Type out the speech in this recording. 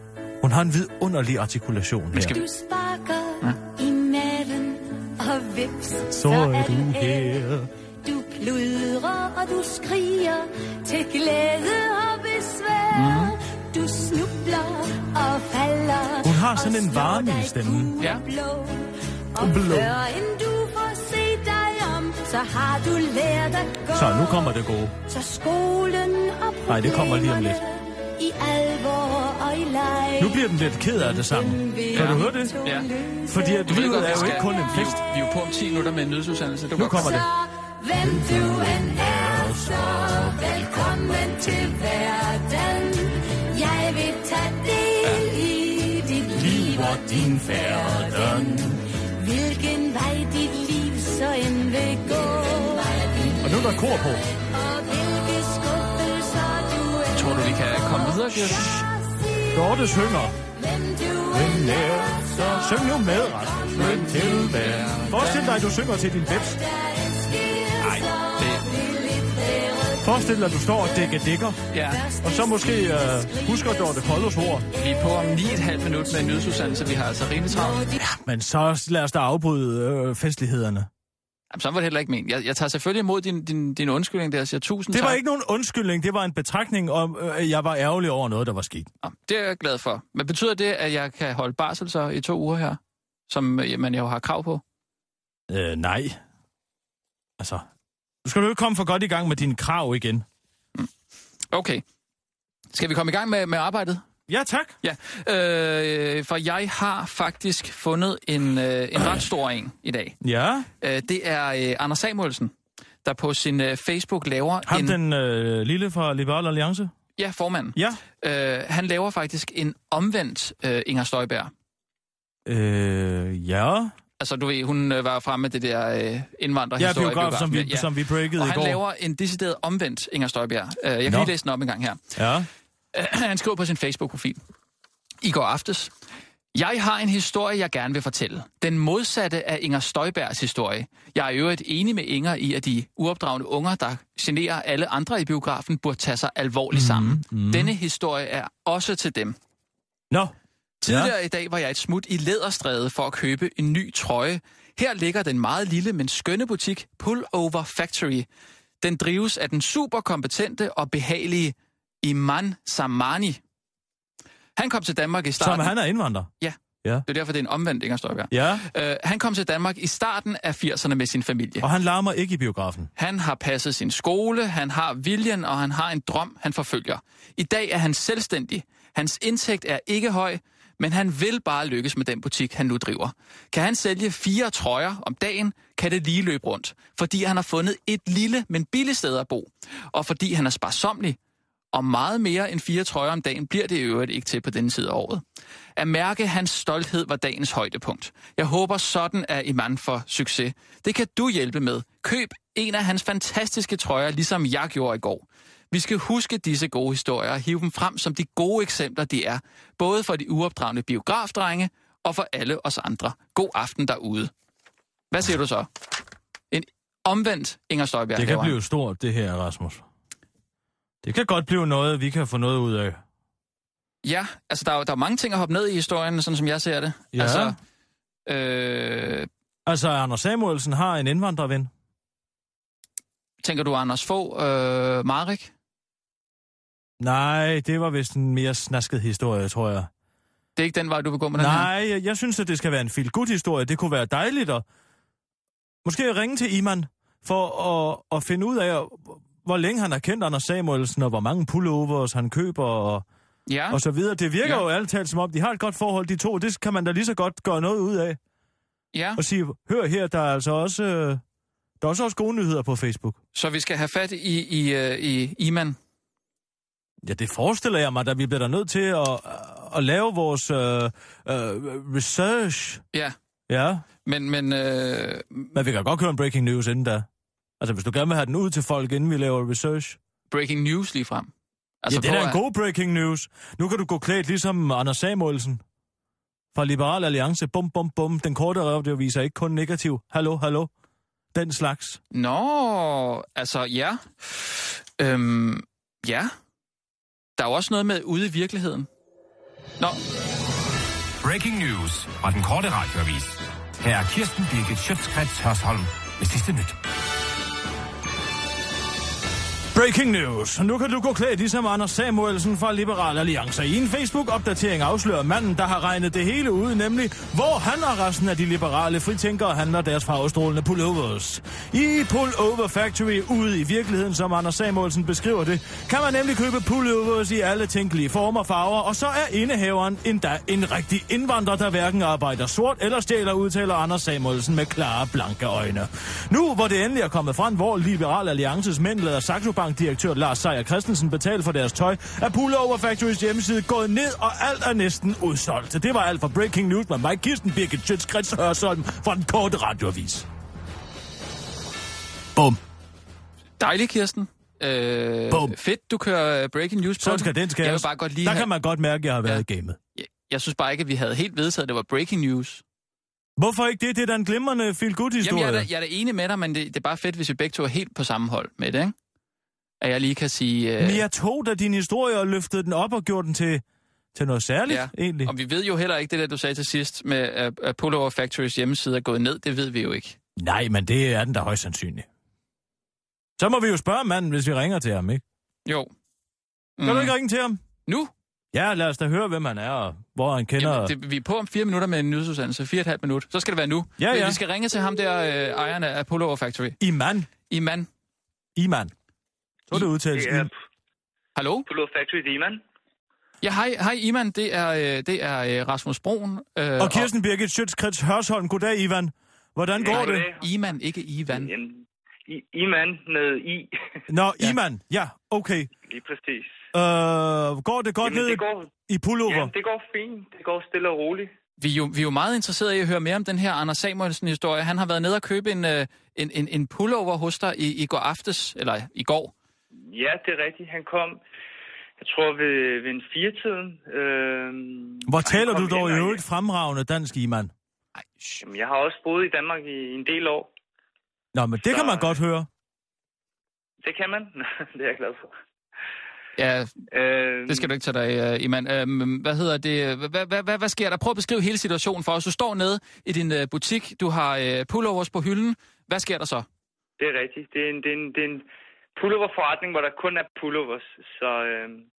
Hun Hun har en vidunderlig artikulation her. skal vi- Du sparker i maven, og vips, så, Så er du her. Du pludrer og du skriger til glæde og besvær. Du snubler og falder. Mhm. Hun har sådan og en slår varme i dig stemmen. gul og Ja. Blå. Og Blå. blå. før end du får set dig om, så har du lært at gå. Så nu kommer det gode. Så skolen og Nej, det kommer lige om lidt. problemerne I alvor og i leg. Nu bliver den lidt ked af det sammen. Kan du høre det? Ja. Fordi at Du ved livet godt, er vi jo skal- ikke kun en Vi, fest. vi er jo på om 10 minutter med en nødsudsendelse. Det var Nu godt. kommer det. Hvem du end er, så velkommen til verden. Jeg vil tage del i dit liv og din færden. Hvilken vej dit liv så end vil gå. Og nu er der kor på. Og hvilke skuffelser du end Tror du, vi kan komme videre, Kirsten? Dorte synger. Hvem du end er, så Syng nu med, Rasmus. Men til Forestil dig, at du synger til din bebs. Nej, det- Forestil dig, at du står og dækker dækker. Ja. Og så måske øh, husker Dorte Kollos ord. Vi er på om 9,5 minutter med en nødsudsendelse. Vi har altså rimelig travlt. Men så lad os da afbryde øh, festlighederne. Jamen, sådan var det heller ikke ment. Jeg, jeg tager selvfølgelig imod din, din, din undskyldning der og siger tusind Det tak. var ikke nogen undskyldning, det var en betragtning om, øh, at jeg var ærgerlig over noget, der var sket. Nå, det er jeg glad for. Men betyder det, at jeg kan holde barsel så i to uger her? Som øh, man jo har krav på. Øh, nej. Altså, nu skal du ikke komme for godt i gang med dine krav igen. Okay. Skal vi komme i gang med, med arbejdet? Ja, tak. Ja, øh, for jeg har faktisk fundet en, øh, en ret stor en i dag. Ja, Øh, det er øh, Anders Samuelsen, der på sin øh, Facebook laver ham en... den øh, lille fra Liberal Alliance. Ja, formanden. Ja. Øh, han laver faktisk en omvendt øh, Inger Støjberg. Øh, ja. Altså, du ved, hun øh, var fremme med det der øh, Ja, indvandrerhistorie. biograf, som vi, biografen, ja. som vi breakede Og i han går. laver en decideret omvendt Inger Støjberg. Øh, jeg kan Nå. lige læse den op en gang her. Ja. Han skriver på sin Facebook-profil. I går aftes. Jeg har en historie, jeg gerne vil fortælle. Den modsatte af Inger Støjbergs historie. Jeg er i øvrigt enig med Inger i, at de uopdragende unger, der generer alle andre i biografen, burde tage sig Mhm, alvorligt sammen. Mm. Denne historie er også til dem. Nå. Tidligere i dag var jeg et smut i Læderstræde for at købe en ny trøje. Her ligger den meget lille, men skønne butik Pullover Factory. Den drives af den superkompetente og behagelige Iman Samani. Han kom til Danmark i starten... Som han er indvandrer. Det er derfor, det er en omvendt Inger Støjberg. Ja. Øh, han kom til Danmark i starten af 80'erne med sin familie. Og han larmer ikke i biografen. Han har passet sin skole, han har viljen, og han har en drøm, han forfølger. I dag er han selvstændig. Hans indtægt er ikke høj, men han vil bare lykkes med den butik, han nu driver. Kan han sælge fire trøjer om dagen, kan det lige løbe rundt. Fordi han har fundet et lille, men billigt sted at bo. Og fordi han er sparsomlig. Og meget mere end fire trøjer om dagen bliver det i øvrigt ikke til på denne side af året. At mærke hans stolthed var dagens højdepunkt. Jeg håber sådan, at Iman får succes. Det kan du hjælpe med. Køb en af hans fantastiske trøjer, ligesom jeg gjorde i går. Vi skal huske disse gode historier og hive dem frem som de gode eksempler, de er. Både for de uopdragende biografdrenge og for alle os andre. God aften derude. Hvad siger du så? En omvendt Inger Det Støjberg. kan laver han. blive stort, det her, Rasmus. Det kan godt blive noget, vi kan få noget ud af. Ja, altså der er, jo- der er mange ting at hoppe ned i historien, sådan som jeg ser det. Ja. Altså, øh, Altså, Anders Samuelsen har en indvandrerven. tænker du Anders Fogh, øh, Marek? Nej, det var vist en mere snasket historie, tror jeg. Det er ikke den vej, du vil gå med den her? Nej, jeg, jeg synes, at det skal være en feel good historie. Det kunne være dejligt at... Måske ringe til Iman for at, at finde ud af, hvor længe han har kendt Anders Samuelsen, og hvor mange pullovers han køber, og, Ja, og så videre. Det virker Ja. ja. jo alt talt som om, de har et godt forhold, de to. Det kan man da lige så godt gøre noget ud af. ja. Og sige, hør her, der er altså også... Øh, der er også, også gode nyheder på Facebook. Så vi skal have fat i, i, øh, i Iman. Ja, det forestiller jeg mig, da vi bliver da nødt til at, at lave vores øh, øh, research. Ja, Ja, men, men øh, men vi kan godt køre en breaking news inden da. Altså, hvis du gerne vil have den ud til folk, inden vi laver research. breaking news lige frem. Altså, ja, det er hvor da en god breaking news. Nu kan du gå klædt ligesom Anders Samuelsen fra Liberal Alliance. Bum, bum, bum. Den korte radioavis er ikke kun negativ. Hallo, hallo. Den slags. Nå, altså ja. Øhm, ja. Der er jo også noget med ude i virkeligheden. Nå, Breaking news fra den korte radioavis. Her er Kirsten Birgit Schøtzgrads Hørsholm med sidste nyt. Breaking news. Nu kan du gå klædt ligesom Anders Samuelsen fra Liberal Alliance. I en Facebook-opdatering afslører manden, der har regnet det hele ud, nemlig hvor han og resten af de liberale fritænkere handler deres farvestrålende pullovers. I Pullover Factory ude i virkeligheden, som Anders Samuelsen beskriver det, kan man nemlig købe pullovers i alle tænkelige former og farver, og så er indehaveren endda en rigtig indvandrer, der hverken arbejder sort eller stjæler, udtaler Anders Samuelsen med klare, blanke øjne. Nu, hvor det endelig er kommet frem, hvor Liberal Alliances mænd lader Saxo Bank-direktør Lars Seier Christensen betale for deres tøj, er Pullover Factories hjemmeside gået ned, og alt er næsten udsolgt. Det var alt for Breaking News med Mike Kirsten, Birgit Schøtzgrads Hørsholm fra den korte radioavis. Bum. Dejlig, Kirsten. Øh, Bum. fedt, du kører øh, Breaking News på. Sådan skal den. den skæres. Jeg vil bare godt lige Der have- kan man godt mærke, at jeg har været i gamet. Jeg, jeg synes bare ikke, at vi havde helt vedtaget, at det var Breaking News. Hvorfor ikke det? Det er da en glimrende feel-good-historie. Jamen, jeg er, da, jeg er da enig med dig, men det, det er bare fedt, hvis vi begge to er helt på samme hold med det, ikke? At jeg lige kan sige... øh, Men jeg tog da din historie og løftede den op og gjorde den til, til noget særligt, ja. egentlig. Og vi ved jo heller ikke det der, du sagde til sidst med, at- at Pullover Factories hjemmeside er gået ned. Det ved vi jo ikke. Nej, men det er den da højst sandsynligt. Så må vi jo spørge manden, hvis vi ringer til ham, ikke? Jo. Mm. Kan mm. du ikke ringe til ham? Nu? Ja, lad os da høre, hvem han er, og hvor han kender... Jamen, det, vi er på om fire minutter med en nyhedsudsendelse. Fire og et halvt minut. Så skal det være nu. Ja, Vi- ja. Vi skal ringe til ham der, øh, ejeren af Pullover Factory. Iman. Iman. Iman. Så er det udtales. Det er Yeah. Hallo? Pullover Factory Demon. Ja, hej, hej Iman. Det er, øh, det er øh, Rasmus Broen. Øh, Og Kirsten Birgit Schøtzgrads Hørsholm. Goddag, Ivan. Hvordan går det? og Iman, ikke Ivan. En I- Iman med I. Nå, Iman. Ja, okay. Lige præcis. Øh, går det godt Jamen, ned det går, i pullover? jamen, det går fint. Det går stille og roligt. Vi er, jo, vi er jo meget interesserede i at høre mere om den her Anders Samuelsen-historie. Han har været nede og købe en, øh, en, en, en pullover hos dig i, i går aftes, eller i går. Ja, det er rigtigt. Han kom, jeg tror, ved, ved en firetiden. Øhm, Hvor og han taler kom du dog ind, i og- øvrigt fremragende dansk, Iman? Ej, shh. Jamen, jeg har også boet i Danmark i en del år. Nå, men det Så- kan man godt høre. Det kan man. det er jeg glad for. Ja, Øhm, det skal du ikke tage dig, uh, Iman. Uh, hvad hedder det? Hvad, hvad, hvad, hvad sker der? Prøv at beskrive hele situationen for os. Du står nede i din uh, butik, du har uh, pullovers på hylden. Hvad sker der så? Det er rigtigt. Det er en, det er en, det er en pullover-forretning, hvor der kun er pullovers. Så øh,